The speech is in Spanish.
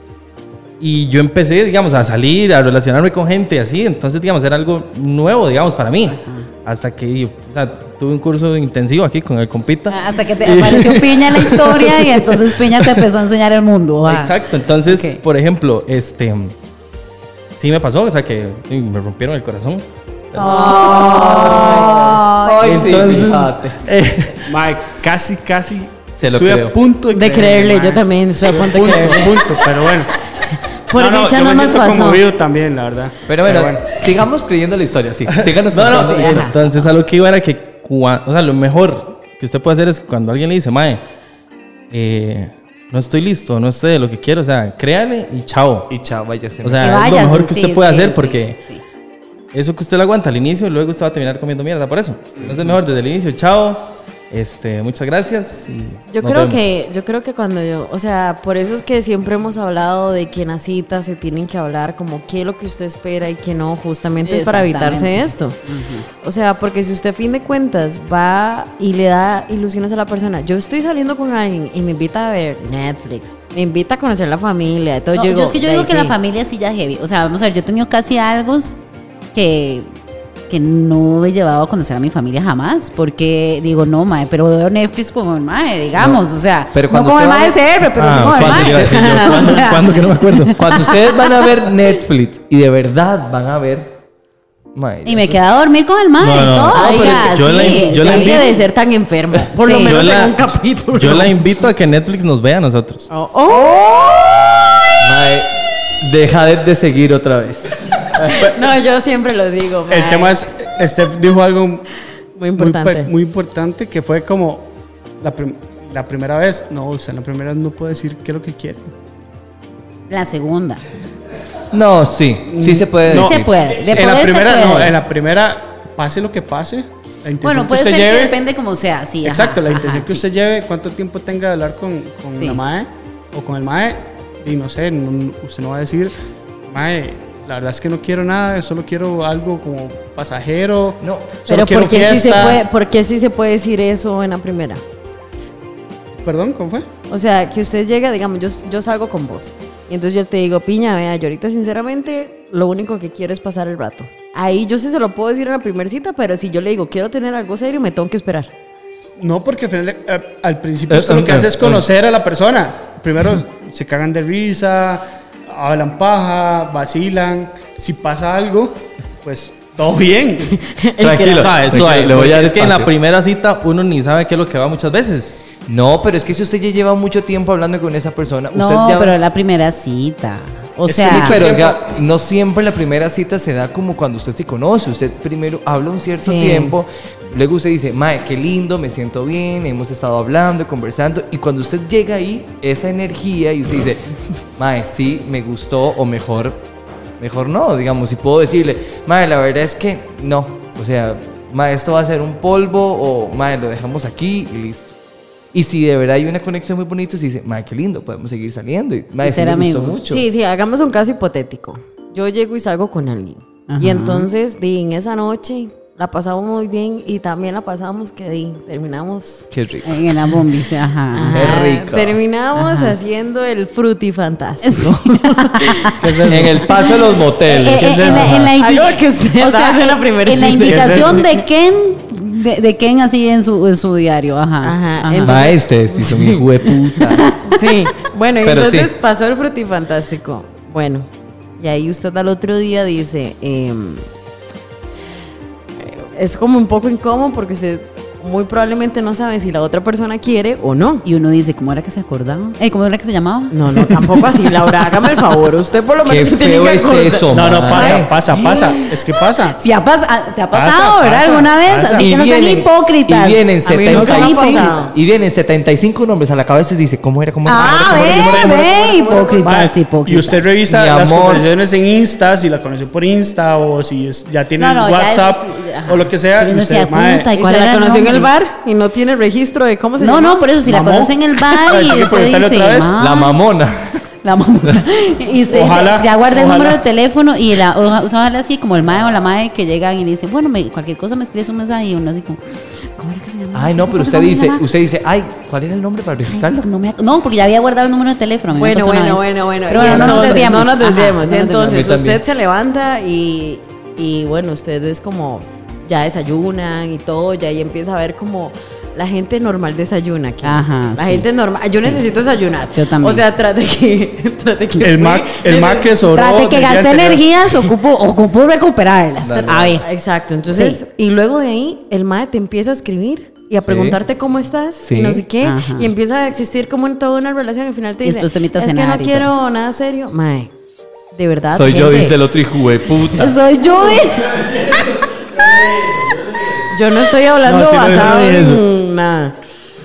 Y yo empecé, digamos, a salir, a relacionarme con gente y así. Entonces, digamos, era algo nuevo, digamos, para mí. Hasta que, o sea, tuve un curso intensivo aquí con el compita. Ah, Hasta que te apareció Piña en la historia y entonces Piña te empezó a enseñar el mundo. ah. Exacto. Entonces, Ok. por ejemplo, este... Sí me pasó, o sea, que sí, me rompieron el corazón. Ay, sí, Entonces, fíjate. eh, Mae, casi, casi. Se lo estuve creo. a punto de, De creerle, yo mae. también estoy a punto de Punto, creerle. punto, pero bueno. Por dicha yo no me nos siento pasó. conmovido también, la verdad. Pero bueno, sigamos creyendo la historia, sí. Síganos No, no, contando la eh, historia. entonces a lo que iba era que cua- o sea, lo mejor que usted puede hacer es cuando alguien le dice, Mae, eh, no estoy listo, no sé lo que quiero, o sea, créale y chao. Y chao, vaya O sea, Que es lo vayas, mejor que sí, usted puede sí, hacer sí, porque sí. eso que usted le aguanta al inicio, luego usted va a terminar comiendo mierda por eso. Entonces mejor desde el inicio, chao, Este, muchas gracias. y Yo nos creo vemos. que, yo creo que cuando yo, o sea, por eso es que siempre hemos hablado de que en la cita se tienen que hablar como qué es lo que usted espera y qué no, justamente es para evitarse Exactamente. esto. O sea, porque si usted a fin de cuentas va y le da ilusiones a la persona, yo estoy saliendo con alguien y me invita a ver Netflix, me invita a conocer la familia, y todo No, yo, digo, yo es que yo digo "Ay, que la sí". familia sí ya es heavy. O sea, vamos a ver, yo he tenido casi algo que, que no he llevado a conocer a mi familia jamás. Porque digo, no, mae, pero veo Netflix con el mae, digamos. o sea, pero no cuando con el usted va- mae de CR, pero sí Ah, con el ¿cuándo mae. iba a decir yo? O ¿Cuándo? sea, ¿Cuándo que no me acuerdo? Cuando ustedes van a ver Netflix y de verdad van a ver. Mae, Y me quedaba a dormir con el mae No, no, y todo. no, o pero sea, es que yo la- sí, yo la sí. Nadie invito- debe ser tan enfermo, por lo Sí. menos Yo la- en un capítulo. Yo la invito a que Netflix nos vea a nosotros. Ah, Oh, oh. mae, deja de, de seguir otra vez. No, yo siempre los digo. El mae. tema es, Steph dijo algo Muy importante. per- Muy, importante que fue como la, prim- la primera vez. No, usted en la primera vez no puede decir qué es lo que quiere. La segunda. No, sí, sí se puede. Sí No. se decir. puede. De en poder la se primera, puede. no, en la primera, pase lo que pase. La intención Bueno, que puede usted ser lleve- que depende como sea, sí. ajá, Exacto, la ajá, intención que sí. usted lleve, cuánto tiempo tenga de hablar con, con Sí. la MAE o con el MAE, y no sé, no- usted no va a decir, MAE, la verdad es que no quiero nada, solo quiero algo como pasajero, No, solo Pero quiero ¿por qué, sí se fiesta". puede, por qué sí se puede decir eso en la primera? Perdón, ¿cómo fue? O sea, que usted llega, digamos, yo, yo salgo con vos. Y entonces yo te digo, piña, vea, yo ahorita sinceramente lo único que quiero es pasar el rato. Ahí yo sí se lo puedo decir en la primera cita, pero si yo le digo, quiero tener algo serio, me tengo que esperar. No, porque al, final, eh, al principio Eh, usted lo que eh, hace es eh. conocer a la persona. Primero se cagan de risa, hablan paja, vacilan. Si pasa algo, pues todo bien. Tranquilo, Ah, eso tranquilo, hay. le voy a porque dar es que en la espacio. primera cita uno ni sabe qué es lo que va muchas veces. No, pero es que si usted ya lleva mucho tiempo hablando con esa persona, usted No, ya. pero la primera cita. O Sí, sea, pero oiga, no siempre la primera cita se da como cuando usted se conoce. Usted primero habla un cierto Sí. tiempo, luego usted dice, Mae, qué lindo, me siento bien, hemos estado hablando, conversando. Y cuando usted llega ahí, esa energía, y usted dice, Mae, sí, me gustó, o mejor, mejor no, digamos, si puedo decirle, Mae, la verdad es que no. O sea, Mae, esto va a ser un polvo, o Mae, lo dejamos aquí y listo. Y si de verdad hay una conexión muy bonita, se dice, mae, qué lindo, podemos seguir saliendo. Y, mae, Y sí ser me gustó amigos. mucho. Sí, sí, hagamos un caso hipotético. Yo llego y salgo con alguien. Y Ajá. entonces, di, en esa noche la pasamos muy bien y también la pasamos que di, terminamos. Qué rico. en la bombi, sí, ajá. Qué rico. Terminamos haciendo el frutifantástico. Sí. En el paso de los moteles. Eh, eh, en la- en la Algo indi- que usted o hace sea, en la en- primera en la cita. indicación de Ken, de, de Ken así en su, en su diario, ajá. Ajá, ajá. entonces- Ah, Mae, ustedes sí son hijo de puta. Sí, bueno, y Pero entonces sí. pasó el frutifantástico. Bueno, y ahí usted al otro día dice, em, eh, es como un poco incómodo porque usted muy probablemente no sabe si la otra persona quiere o no. Y uno dice, ¿cómo era que se acordaba? Eh, ¿Cómo era que se llamaba? No, no, tampoco así, Laura, hágame el favor, usted por lo Qué menos se tiene feo que es acordar. eso. No, no, Mae. pasa, pasa, pasa. Es que pasa. Si ha pas- ah, ¿Te ha Pasa, pasado, verdad? pasa, ¿Alguna vez? pasa. Así que no sean hipócritas. Y vienen A mí no se me ha 75. pasado. Y vienen 75 nombres a la cabeza y dice, ¿cómo era? ¿Cómo era? Ah, ¿Cómo era? ¿Cómo era? ¿Cómo era? ve, ve, Mae, hipócritas, hipócritas. Y usted revisa Mi las amor. conversaciones en Insta, si la conoció por Insta o si es- ya tiene No, no, ya WhatsApp eso sí, ajá. o lo que sea. Pero y uno usted, decía, mae, puta, ¿y Y cuál se era la el conoció en el nombre? bar y no tiene registro de cómo se No, llama. no, por eso si la Mamó. conocen en el bar Hay y que usted preguntarle dice, otra vez. "Ma, La mamona. La mamona. Y usted Ojalá, dice, ya guarda el ojalá. número de teléfono y la, oja- ojalá así como el mae o la mae que llegan y dicen, bueno, me- cualquier cosa me escribes un mensaje y uno así como, ¿cómo era que se llama? Ay, no, pero usted ¿Cómo se dice, llama? usted dice, ay, ¿cuál era el nombre para registrarlo? No, me ac- no, porque ya había guardado el número de teléfono. a mí me Bueno, pasó una bueno, vez. bueno, bueno. Y Pero bueno, no nos entonces, desviamos. No nos desviemos. Ajá, no nos entonces, desviamos. usted se levanta y, y, bueno, usted es como, ya desayunan y todo, ya ahí empieza a ver como la gente normal desayuna aquí. Ajá, La sí. gente normal. Yo necesito desayunar. Yo también. O sea, trate que. Trate que El Mac, el Mac que sobró. Trate que del día gasté anterior. energías, ocupo, ocupo recuperarlas. A ver. Ah, Exacto. Entonces, Sí. y luego de ahí, el MAE te empieza a escribir. Y a preguntarte cómo estás, Sí. y no sé qué, Ajá. y empieza a existir como en toda una relación. Al final te Y dice: después te invita a Es que cenar no y quiero nada serio. Mae, de verdad. gente, el otro hijo de puta. Soy Judy. Yo no estoy hablando No, sí, no, basado no, no, en nada.